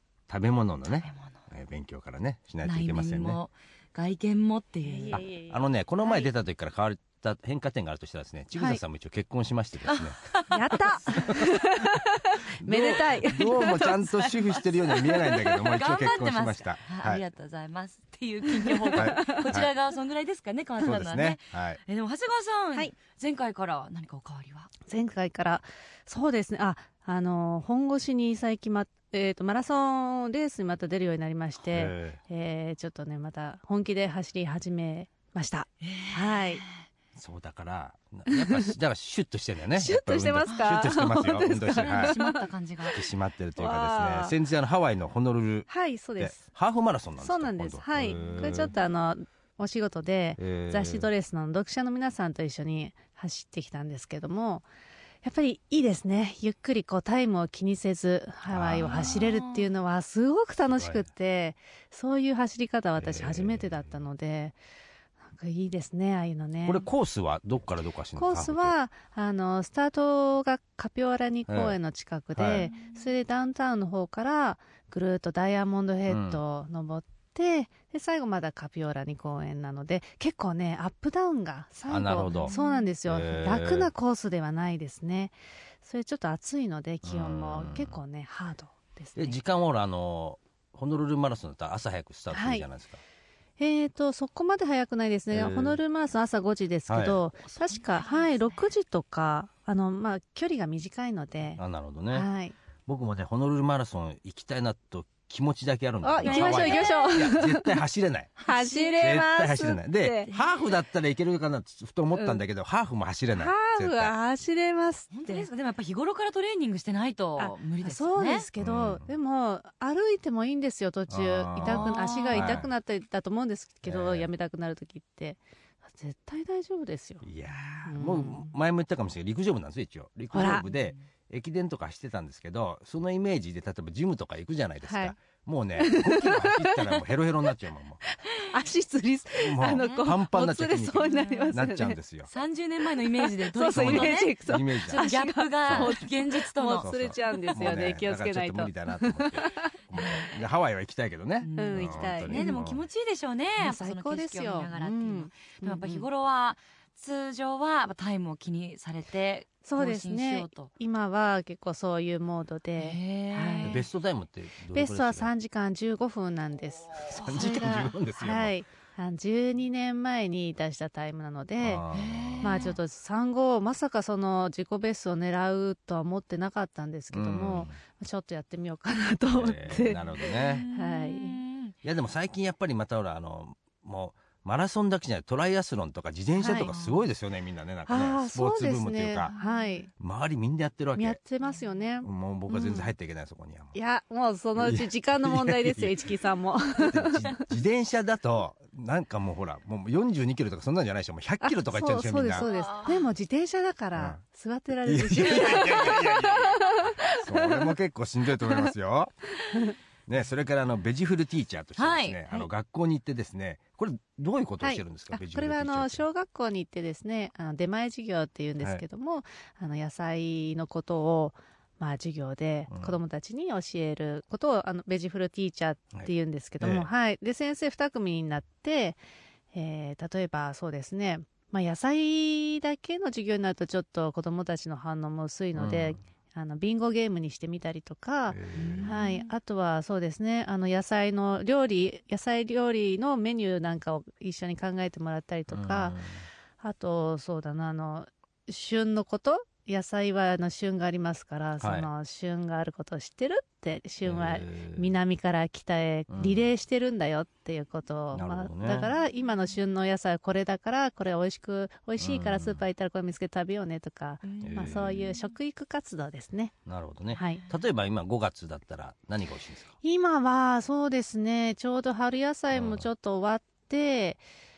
食べ物のね食べ物えー勉強からねしないとい内けませんね面も外見もっていういえいえああのねこの前出た時から変わった変化点があるとしたらですねちぐささんも一応結婚しましてですね、やった。めでたい。 どうもちゃんと主婦してるようには見えないんだけども頑一張応っ結て婚しまますしたああはりいがとうございますっていう近況報告、はいこちら側そんぐらいですかね変わっそたうのではすねねはいえでも長谷川さん、はい前回からは何かお変わりは前回から、そうですね。あ、あの、本腰に最近ま、えっ、と、マラソンレースにまた出るようになりまして、ええー、ちょっとね、また本気で走り始めました。はい。ーそうだからなやっぱしだからシュッとしてんだよねシュッとしてますかやっぱ運動シュッとしてますよ運動してなはいんかし締まった感じがてしまってるというかわであすね先日あのハワイのホノルルはい、そうでです。ハーフマラソンなんですかそうなんです。今度はへい。ーこれちょっとあの、お仕事で、えー雑誌ドレスの読者の皆さんと一緒に走ってきたんですけどもやっぱりいいですねゆっくりこうタイムを気にせずハワイを走れるっていうのはすごく楽しくってそういう走り方は私へー初めてだったのでなんかいいですねああいうのねこれコースはどっからどっかしコースはあのスタートがカピオラニ公園の近くで、はいはいそれでダウンタウンの方からぐるっとダイヤモンドヘッドを登って、で最後まだカピオラニ公園なので結構ねアップダウンが最あなるほ後どそうなんですよへー楽なコースではないですねそれちょっと暑いので気温もうん結構ねハードですえね時間はほらあのホノルルマラソンだったら朝早くスタートするじゃないですか、えーとそこまで早くないですね、へーホノルルマラソン朝5時ですけど、確か、はい、6時とかあの、まあ、距離が短いので、あなるほどね、はい、僕もねホノルルマラソン行きたいなと気持ちだけあるんですあけど行きましょう行きましょういや絶対走れない 走絶れます対走れないでってハーフだったらいけるかなってふと思ったんだけど、ハーフも走れないハーフは走れます本っ当でてすかでもやっぱ日頃からトレーニングしてないとあ無理ですよねそうですけど、うんでも歩いてもいいんですよ途中あー痛く足が痛くなったりだと思うんですけど、はいやめたくなる時って絶対大丈夫ですよ絶対いやーうんもう前も言ったかもしれない陸上部なんですよ一応陸上部で駅伝とか走ってたんですけどそのイメージで例えばジムとか行くじゃないですか、はいもうね5キロ走ったらもう ヘロヘロになっちゃうもんも足つり、うもうあの、こう、パンパンになっちゃもうつれそうになりますよね。なっちゃうんですよ30年前のイメージでどそれうそう、イのメねージ、そうイ。メージちだょっとギャップが足現実とものうつれちゃうんですよもね。気をつけないとだ。からちょっと無理だなと思ってでハワイは行きたいけどねううんん、行きたい。本当にねでも気持ちいいでしょうねうんやっぱその最高景です色をよ見ながらっていうのはでもやっぱ日うんうん頃は通常はタイムを気にされてそうです更新しねようと今は結構そういうモードで、へーベストタイムってどれくベストらいはですか3時間15分なんです。 3時間15分ですよもうはい。あの12年前に出したタイムなので、あーまあちょっと産後、まさかその自己ベストを狙うとは思ってなかったんですけども、ちょっとやってみようかなと思っえて。ーなるほどねはいうんいやでも最近やっぱりまたほらあのもうマラソンだけじゃないトライアスロンとか自転車とかはいすごいですよね、みんなねなんかあねあ、スポーそうツブでーすムというね。かはい。周りみんなやってるわけやってますよね。もう僕は全然入っていけない、そこにはもういや、もうそのうち時間の問題ですいやよ、いやいや市木 さんも。だって自自転車だとなんかもうほらもう42キロとかそんなんじゃないでしょもう100キロとかいっちゃうでしょそうみそうんでなす、そうです。でも自転車だから、座ってられいるやいしやいやいやいやいやそれも結構しんどいと思いますよ。ね、それからあのベジフルティーチャーとしてですね、はいあの学校に行ってですね、これどういうことをしてるんですか、あベジフこれルティはあーチャーっての小学校に行ってですねあの出前授業っていうんですけども、あの野菜のことをまあ授業でうん子どもたちに教えることを、あのベジフルティーチャーっていうんですけども、はいはいで先生2組になって、えー例えばそうですねまあ、野菜だけの授業になるとちょっと子どもたちの反応も薄いので、あのビンゴゲームにしてみたりとか、うんーはい、あとはそうですねあの野菜の料理野菜料理のメニューなんかを一緒に考えてもらったりとか、、あとそうだなあの旬のこと野菜はあの旬がありますから、その旬があることを知ってるって旬はな、南から北へうんリレーしてるんだよっていうことを、なるほどねまあ、だから今の旬の野菜はこれだからこれ美味しく美味しいかうらんスーパー行ったらこれ見つけて食べようねとか、うんまあ、そういう食育活動ですね。なるほどね。はい例えば今5月だったら何が欲しいんですか。今はそうですねちょうど春野菜もちょっと終わって